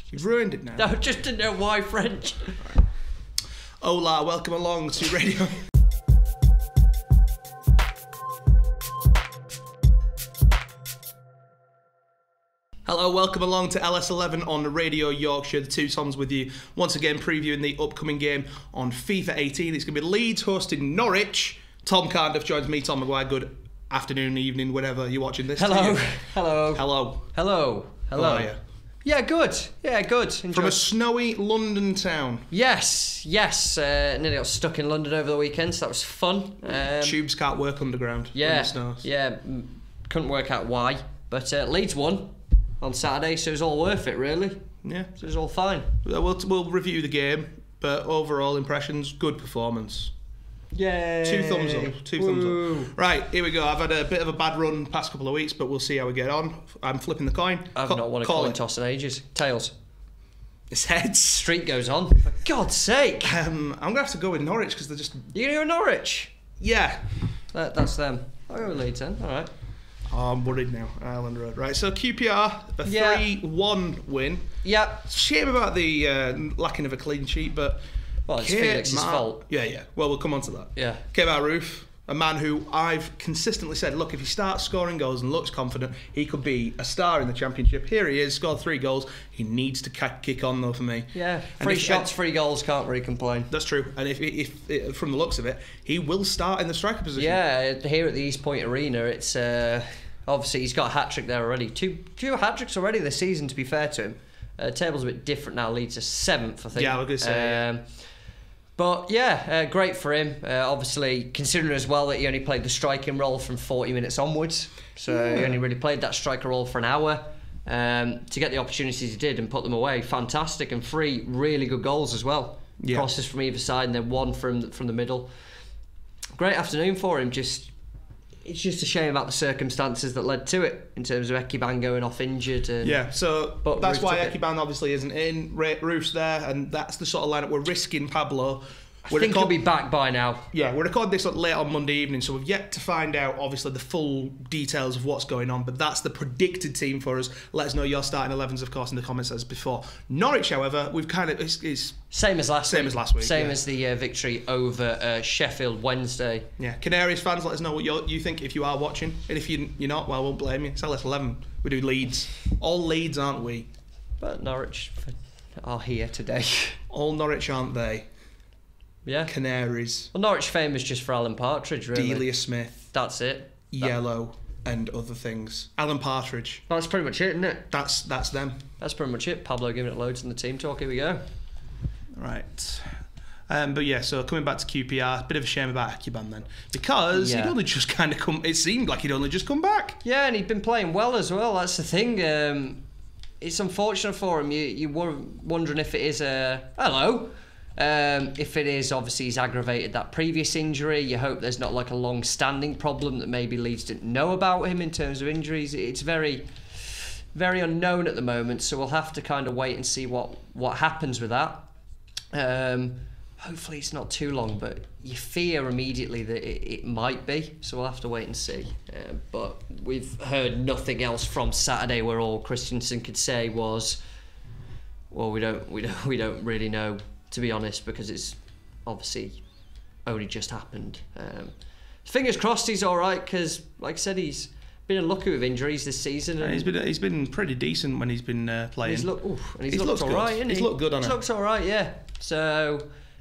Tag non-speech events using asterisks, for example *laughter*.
You've ruined it now. No, just didn't know why French. Hola, welcome along to Radio. *laughs* Hello, welcome along to LS11 on Radio Yorkshire. The two Toms with you once again previewing the upcoming game on FIFA 18. It's going to be Leeds hosting Norwich. Tom Carnduff joins me, Tom Maguire. Good afternoon, evening, whatever you're watching this. *laughs* Hello. Hello. Hello. Hello. Hello. are you? Yeah, good. Yeah, good. Enjoy. From a snowy London town. yes, yes. Uh, nearly got stuck in London over the weekend, so that was fun. Um, Tubes can't work underground yeah, yeah. mm, Couldn't work out why, but uh, Leeds won on Saturday, so it was all worth it, really. Yeah. So it was all fine. We'll, we'll review the game, but overall impressions, good performance. Yay! Two thumbs up. Two thumbs up. Right, here we go. I've had a bit of a bad run past couple of weeks, but we'll see how we get on. I'm flipping the coin. I've Co- not won a call coin it. toss in ages. Tails. It's heads. Streak goes on. For God's sake! Um, I'm gonna have to go with Norwich because they're just You gonna go Norwich? yeah. That, that's them. I'll go with Leeds then. All right. Oh, I'm worried now. Elland Road. Right, so QPR a Yeah. three-one win. Yeah. Shame about the uh, lacking of a clean sheet, but Well, it's Kate Felix's Ma- fault. Yeah, yeah. Well, we'll come on to that. Yeah. Kemar Roofe, a man who I've consistently said, look, if he starts scoring goals and looks confident, he could be a star in the championship. Here he is, scored three goals. He needs to ca- kick on though for me. Yeah, And free if- shots, free goals, can't really complain. That's true. And if, if, if from the looks of it, he will start in the striker position. Yeah, here at the East Point Arena, it's uh, obviously he's got a hat trick there already. Two two hat tricks already this season. To be fair to him, uh, table's a bit different now. Leeds to seventh, I think. Yeah, I was gonna say, yeah. But yeah, uh, great for him. Uh, obviously, considering as well that he only played the striking role from 40 minutes onwards, so he only really played that striker role for an hour. Um, to get the opportunities he did and put them away, fantastic, and three really good goals as well. Yeah. Crosses from either side, and then one from from the middle. Great afternoon for him. Just it's just a shame about the circumstances that led to it in terms of Ekuban going off injured. And Yeah, so But that's why. Ekuban obviously isn't in. Roofe's there, and that's the sort of lineup we're risking Pablo. I think he'll be back by now. Yeah, we're recording this late on Monday evening, so we've yet to find out, obviously, the full details of what's going on, but that's the predicted team for us. Let us know your starting 11s, of course, in the comments as before. Norwich, however, we've kind of. It's, it's, Same as last Same week. as last week, Same yeah. as the uh, victory over uh, Sheffield Wednesday. yeah, Canaries fans, let us know what you you think if you are watching. And if you, you're not, well, I won't blame you. It's LS11. We do Leeds. All Leeds, aren't we? But Norwich are here today. *laughs* All Norwich, aren't they? Yeah. Canaries, Well, Norwich famous just for Alan Partridge, really. Delia Smith, That's it. Yellow, and other things. Alan Partridge. That's pretty much it, isn't it? That's that's them. That's pretty much it. Pablo giving it loads in the team talk. Here we go. Right. Um, but yeah, so coming back to QPR, bit of a shame about Ekuban then, because he'd only just kind of come. It seemed like he'd only just come back. Yeah, and he'd been playing well as well. That's the thing. Um, it's unfortunate for him. You you were wondering if it is a hello. Um, if it is, obviously he's aggravated that previous injury. You hope there's not like a long-standing problem that maybe Leeds didn't know about him in terms of injuries. It's very, very unknown at the moment. So we'll have to kind of wait and see what what happens with that. Um, hopefully it's not too long, but you fear immediately that it, it might be. So we'll have to wait and see. Uh, but we've heard nothing else from Saturday, where all Christiansen could say was, "Well, we don't, we don't, we don't really know, to be honest, because it's obviously only just happened." Um, fingers crossed he's all right, because like I said, he's been unlucky with injuries this season. And he's been he's been pretty decent when he's been uh, playing. He's looked, oof, and he's, He's looked looked all right, isn't He's he? looked good, He's hasn't looked all right, yeah. So